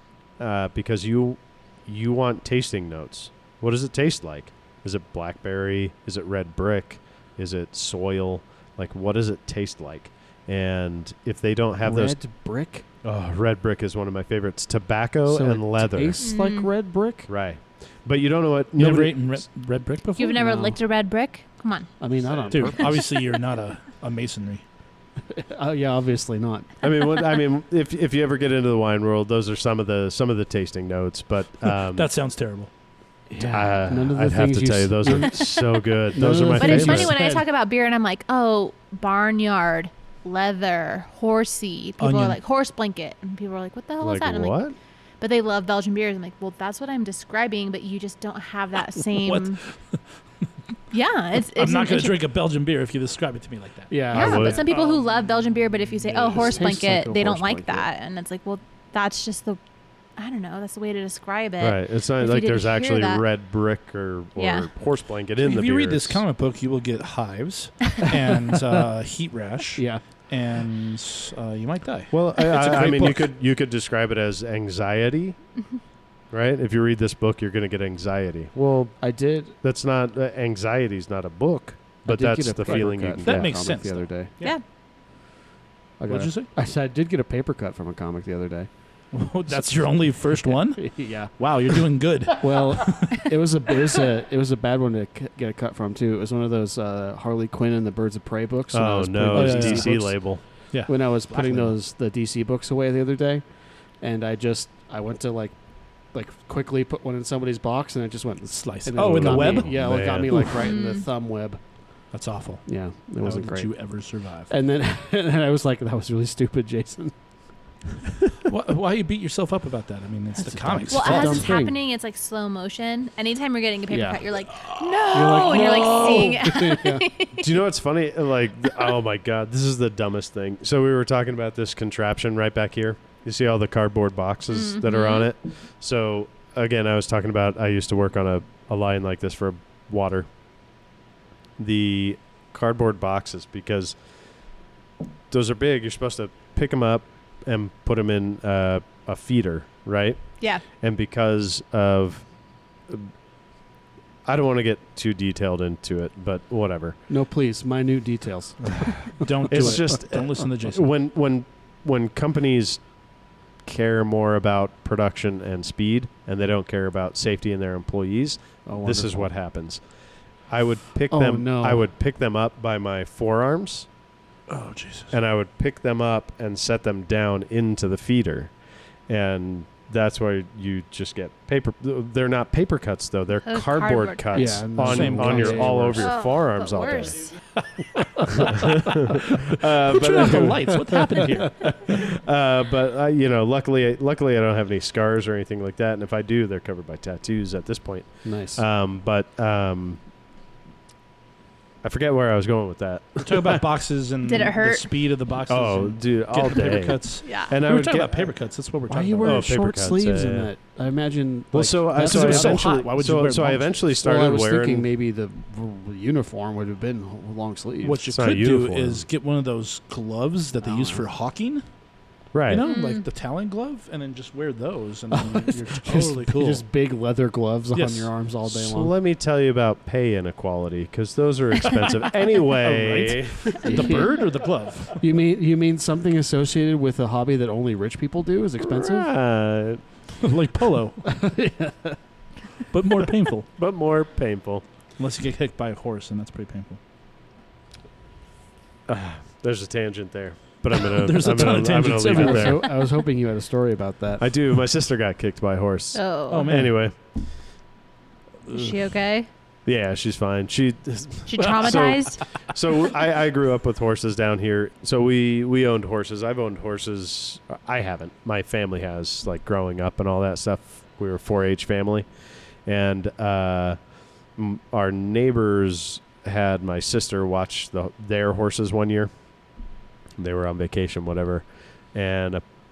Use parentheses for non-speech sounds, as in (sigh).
uh, because you you want tasting notes. What does it taste like? Is it blackberry? Is it red brick? Is it soil? Like what does it taste like? And if they don't have red those, brick. oh, red brick is one of my favorites. Tobacco so and it leather, tastes like Mm. red brick. right? But you don't know what. You never nobody- eaten red, red brick before? You've never No. licked a red brick? Come on. I mean, not on (laughs) Dude, purpose. obviously you're not a, (laughs) a masonry. (laughs) oh yeah, obviously not. I mean, what, I mean, if if you ever get into the wine world, those are some of the some of the tasting notes. But um, That sounds terrible. Yeah, uh, none of the I'd have things to tell s- you, those are so good. None Those of are the my But favorites. it's funny when I Said- talk about beer and I'm like, oh, barnyard, leather, horsey. People are Onion. like, horse blanket. And people are like, what the hell like is that? And I'm like, what? but they love Belgian beers. I'm like, well, that's what I'm describing, but you just don't have that What? same. yeah, it's. it's I'm not an going to inter- drink a Belgian beer if you describe it to me like that. (laughs) Yeah, I Yeah, would. but some people who love Belgian beer, but if you say, It oh, just horse tastes like blanket, a they don't horse like blanket. that, and it's like, well, that's just the. I don't know. That's the way to describe it. Right. It's not if you like didn't there's hear actually that- red brick or, or Yeah. horse blanket in if the you beer. read this It's- comic book, you will get (laughs) hives and uh, heat rash, yeah. and uh, you might die. Well, I, It's a I, I great mean, you book. could you could describe it as anxiety, right? If you read this book, you're going to get anxiety. Well, I did. that's not uh, anxiety's not a book, but I did that's get a the paper feeling you cut can That from a get. makes comic sense, The other day, Yeah. I got What'd a- you say? I said I did get a paper cut from a comic the other day. That's your only (laughs) first one. (laughs) yeah. Wow, you're doing good. Well, it was a it was a it was a bad one to c- get a cut from too. It was one of those uh, Harley Quinn and the Birds of Prey books. when I Oh was no, putting it's those yeah, yeah. DC books- (laughs) label. When I was Black putting label. those the DC books away the other day, and I just I went to like like quickly put one in somebody's box and it just went. Slice. and it Oh, in got the me- web. yeah, it Man. got me like right in the Mm. thumb web. That's awful. Yeah, it How wasn't did great. you ever survive? (laughs) and then (laughs) and then I was like, that was really stupid, Jason. why, why you beat yourself up about that? I mean, it's That's the a comics. Well, It's a as dumb it's thing. happening, it's like slow motion. Anytime you're getting a paper Yeah. cut, you're like, no, like, and you're "No!" like seeing it. (laughs) Do you know what's funny? Like, th- oh my god, this is the dumbest thing. So we were talking about this contraption right back here. You see all the cardboard boxes that are on Mhm. it. So again, I was talking about I used to work on a, a line like this for water. The cardboard boxes because those are big. You're supposed to pick them up and put them in uh, a feeder, right? Yeah. and because of I don't want to get too detailed into it, but whatever. No, please, minute details. Don't do It's it. just (laughs) Don't listen to Jason. when when when companies care more about production and speed and they don't care about safety in their employees, Oh, this is wonderful. what happens. I would pick Oh, them no. I would pick them up by my forearms Oh Jesus. and I would pick them up and set them down into the feeder. And that's why you just get paper. They're not paper cuts though; they're Oh, cardboard, cardboard cuts Yeah, and the on, same on your concept. all over your Oh, forearms but all day. (laughs) worse. Uh, Who turned off the anyway, lights? What happened here? (laughs) uh, but I, you know, luckily, luckily, I don't have any scars or anything like that. And if I do, they're covered by tattoos at this point. Nice. Um, but um, I forget where I was going with that. Talk about boxes and Did it the hurt? speed of the boxes. Oh, and dude, all getting paper day. cuts. Yeah. And We I were would talking get- about paper cuts. That's what we're Why are talking you about. wearing Oh, paper short cuts, sleeves yeah, in yeah. that? I imagine. Well, like, so I that's so I because it was so eventually- hot. Why would you so- wear so I long eventually Well, started I was wearing thinking maybe the r- uniform would have been h- long sleeves. (laughs) What you It's not could do uniform. is get one of those gloves that they Oh. use for hawking. right. You know, Mm. like the Talon glove, and then just wear those, (laughs) Oh, and then (laughs) you're totally just, cool. Just big leather gloves Yes. on your arms all day so long. let me tell you about pay inequality because those are expensive anyway. the bird or the glove? (laughs) You mean you mean something associated with a hobby that only rich people do is expensive? Right. like (laughs) polo, but more painful. but more painful. Unless you get kicked by a horse, and that's pretty painful. There's a tangent there, but I'm gonna. There's a I'm gonna, ton of I'm gonna tangents leave I, it was there. ho- I was hoping you had a story about that. I do. My sister got kicked by a horse. Oh. Oh, man. Anyway, Is she okay? yeah, she's fine. She She So- traumatized? so I, I grew up with horses down here. So we we owned horses. I've owned horses. I haven't. My family has, like growing up and all that stuff. We were a 4-H family, and uh, m- our neighbors had my sister watch the, their horses one year. They were on vacation, whatever, and